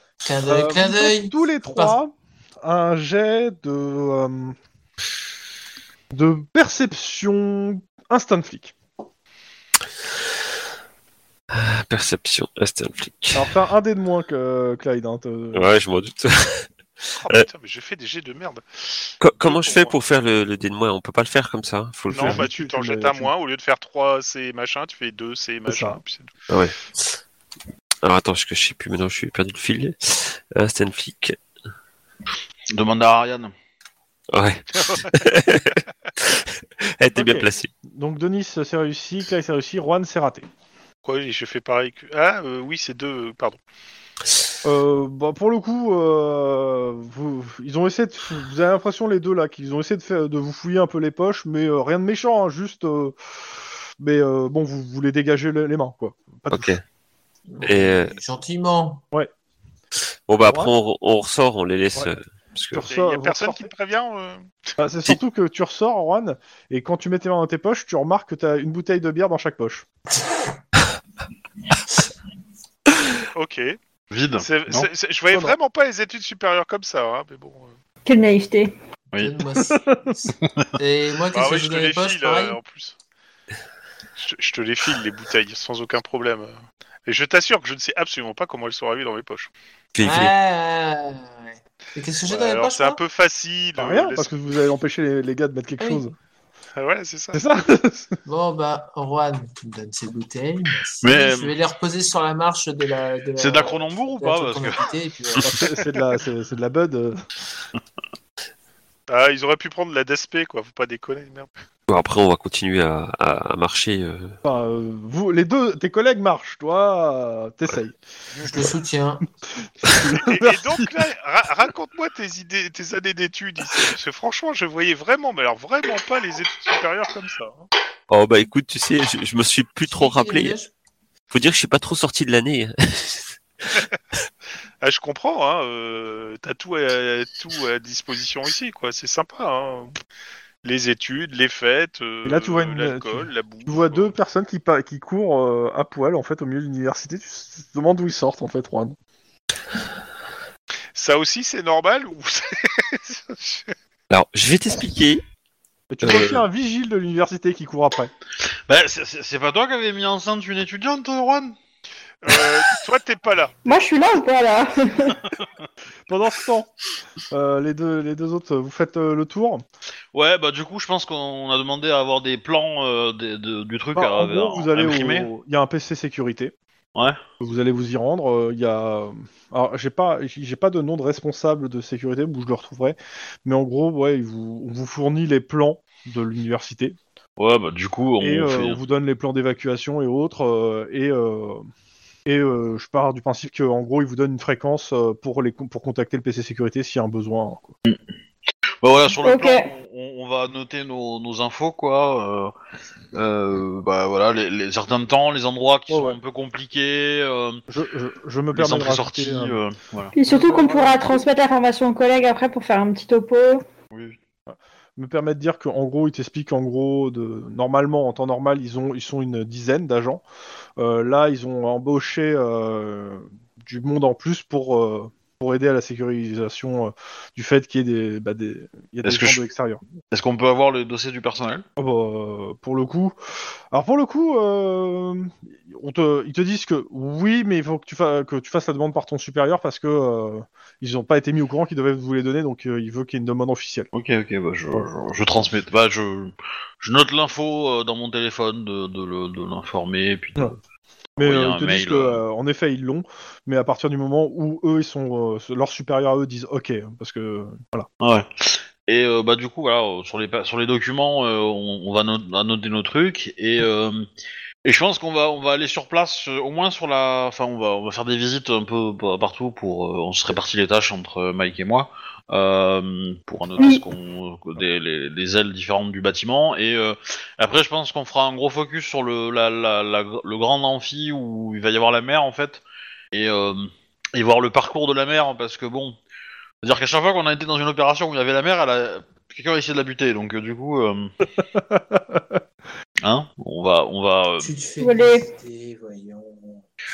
Clin Euh, d'œil, clin vous d'œil. faites tous les trois un jet de, euh, de perception instant flic. Perception, instinct flic. Alors, t'as un dé de moins que euh, Clyde. hein, t'as- Ouais, je m'en doute. Oh Euh. putain, mais j'ai fait des jets de merde. Co- comment je fais pour faire le, le dé de moi On peut pas le faire comme ça. hein, Faut le Non, faire. bah tu t'en Mais jettes un tu- moins, au lieu de faire 3 C machin, tu fais 2 C ça. machin. puis c'est tout. Alors attends, je, je sais plus maintenant, je suis perdu le fil. Instant flic. Demande à Ariane. Ouais. Elle était bien Ok. placée. Donc, Denis, euh, c'est réussi. Clyde, c'est réussi. Juan, c'est raté. Quoi, j'ai fait pareil que. Ah, euh, oui, c'est 2, pardon. Euh, bah, pour le coup, euh, vous, ils ont essayé. De, vous avez l'impression les deux là qu'ils ont essayé de, faire, de vous fouiller un peu les poches, mais euh, rien de méchant, hein, juste. euh, mais euh, bon, vous voulez dégager les, les mains, quoi. Pas de Ok. soucis. Et, euh, Gentiment. Bon bah après on, on ressort, on les laisse. Ouais. euh, parce Tu que... Il y ressors- a vous personne ressortez- qui me prévient euh Ah, C'est surtout que tu ressors, Juan, et quand tu mets tes mains dans tes poches, tu remarques que t'as une bouteille de bière dans chaque poche. Ok. Vide. C'est- Non. c'est- c'est- Je voyais Non, non. vraiment pas les études supérieures comme ça, hein, mais bon. euh. Quelle naïveté. Oui. Donne-moi ça. Et moi, Bah qu'est-ce que j'ai oui, je te dans les les poches file euh, pareil en plus. Je, je te les file, les bouteilles, sans aucun problème. Et je t'assure que je ne sais absolument pas comment elles sont arrivées dans mes poches. Fais- fais- Ah, ouais, ouais. Et qu'est-ce que j'ai dans les Alors, poches c'est un moi peu facile. Pas euh, rien, laisse- Ah, parce que vous avez empêché les, les gars de mettre quelque Oui. chose. Ah ouais, c'est ça. C'est ça Bon, bah, Juan, tu me donnes ces bouteilles. merci. Mais- Je vais les reposer sur la marche de la. de la- C'est de la Cronenbourg ou de la pas tour Parce qu'on que a quittée, et puis voilà. C'est c'est de, la- c'est- c'est de la bud. euh. Ah, ils auraient pu prendre la DSP, quoi. Faut pas déconner, merde. Bon, après on va continuer à, à- à marcher. euh. Enfin, euh, vous, les deux, tes collègues marchent, toi, euh, t'essayes. Je te soutiens. Et, et donc là, ra- raconte-moi tes idées, tes années d'études ici. Parce que franchement, je voyais vraiment, mais alors vraiment pas les études supérieures comme ça. hein. Oh bah écoute, tu sais, je, je me suis plus trop Qui est rappelé. dégage Faut dire que je suis pas trop sorti de l'année. Ah, je comprends, hein. euh, T'as tout à, tout à disposition ici, quoi. C'est sympa, hein. Les études, les fêtes, euh, Et là, tu vois une- l'alcool, la euh, boue. Tu vois deux personnes qui, pa- qui courent euh, à poil, en fait, au milieu de l'université. Tu s- te demandes d'où ils sortent, en fait, Juan. Ça aussi, c'est normal ou c'est- Alors je vais t'expliquer. Et tu Euh. vois aussi un vigile de l'université qui court après. Bah, c'est- c'est c'est pas toi qui avais mis enceinte une étudiante, Juan Euh, Toi, t'es pas là. Moi, je suis là ou pas là Pendant ce temps, euh, les, deux, les deux autres, euh, vous faites euh, le tour. Ouais, bah du coup, je pense qu'on a demandé à avoir des plans euh, des- de- du truc Enfin, à, Bah, en gros, à- vous allez imprimer. au... Il y a un PC sécurité. euh, Ouais. Vous allez vous y rendre. euh, Il y a... Alors, j'ai pas, j'ai pas de nom de responsable de sécurité, où je le retrouverai. Mais en gros, ouais, il vous... on vous fournit les plans de l'université. Ouais, bah du coup, on et euh, fait... on vous donne les plans d'évacuation et autres. euh, et euh, et euh, je pars du principe que en gros, ils vous donnent une fréquence euh, pour, les, con- pour contacter le PC sécurité s'il y a un besoin. quoi. Bah voilà, sur le Ok. plan, on, on va noter nos, nos infos, quoi. Euh, euh, bah voilà, les, les- certains temps, les endroits qui Ouais, sont ouais. un peu compliqués, euh, Je, je, je me les permets de entrées-sorties, rajouter, euh, euh, voilà. Puis surtout qu'on pourra transmettre l'information aux collègues après pour faire un petit topo. me permet de dire qu'en gros, ils t'expliquent en gros, de, normalement, en temps normal, ils, ont, ils sont une dizaine d'agents. Euh, là, ils ont embauché euh, du monde en plus pour, euh, pour aider à la sécurisation euh, du fait qu'il y ait des, bah, des, il y a des Est-ce que gens je- de l'extérieur. Est-ce qu'on peut avoir le dossier du personnel Ah bah, euh, pour le coup, alors pour le coup, euh, on te, ils te disent que oui, mais il faut que tu, fasses que tu fasses la demande par ton supérieur parce que euh, ils n'ont pas été mis au courant qu'ils devaient vous les donner, donc euh, il veut qu'il y ait une demande officielle. Ok, ok, bah je, je, je transmets, bah je, je note l'info euh, dans mon téléphone de, de, le- de l'informer, puis de- Ouais. Mais envoyer un euh, ils te disent mail, que, euh. euh, en effet, ils l'ont, mais à partir du moment où eux, ils sont, euh, leurs supérieurs à eux disent OK, hein, parce que voilà. Ouais. Et euh, bah du coup voilà euh, sur les pa- sur les documents euh, on, on va no- on va noter nos trucs et euh, et je pense qu'on va on va aller sur place euh, au moins sur la enfin on va on va faire des visites un peu pa- partout pour euh, on se répartit les tâches entre euh, Mike et moi euh, pour noter Oui. ce qu'on que des les, les ailes différentes du bâtiment et euh, après je pense qu'on fera un gros focus sur le la, la, la- le grand amphi où il va y avoir la mer en fait et euh, et voir le parcours de la mer parce que bon c'est-à-dire qu'à chaque fois qu'on a été dans une opération où il y avait la mer, elle a... quelqu'un a essayé de la buter, donc euh, du coup... euh, hein On va... On va euh, Tu te fais Voilà. des idées, voyons.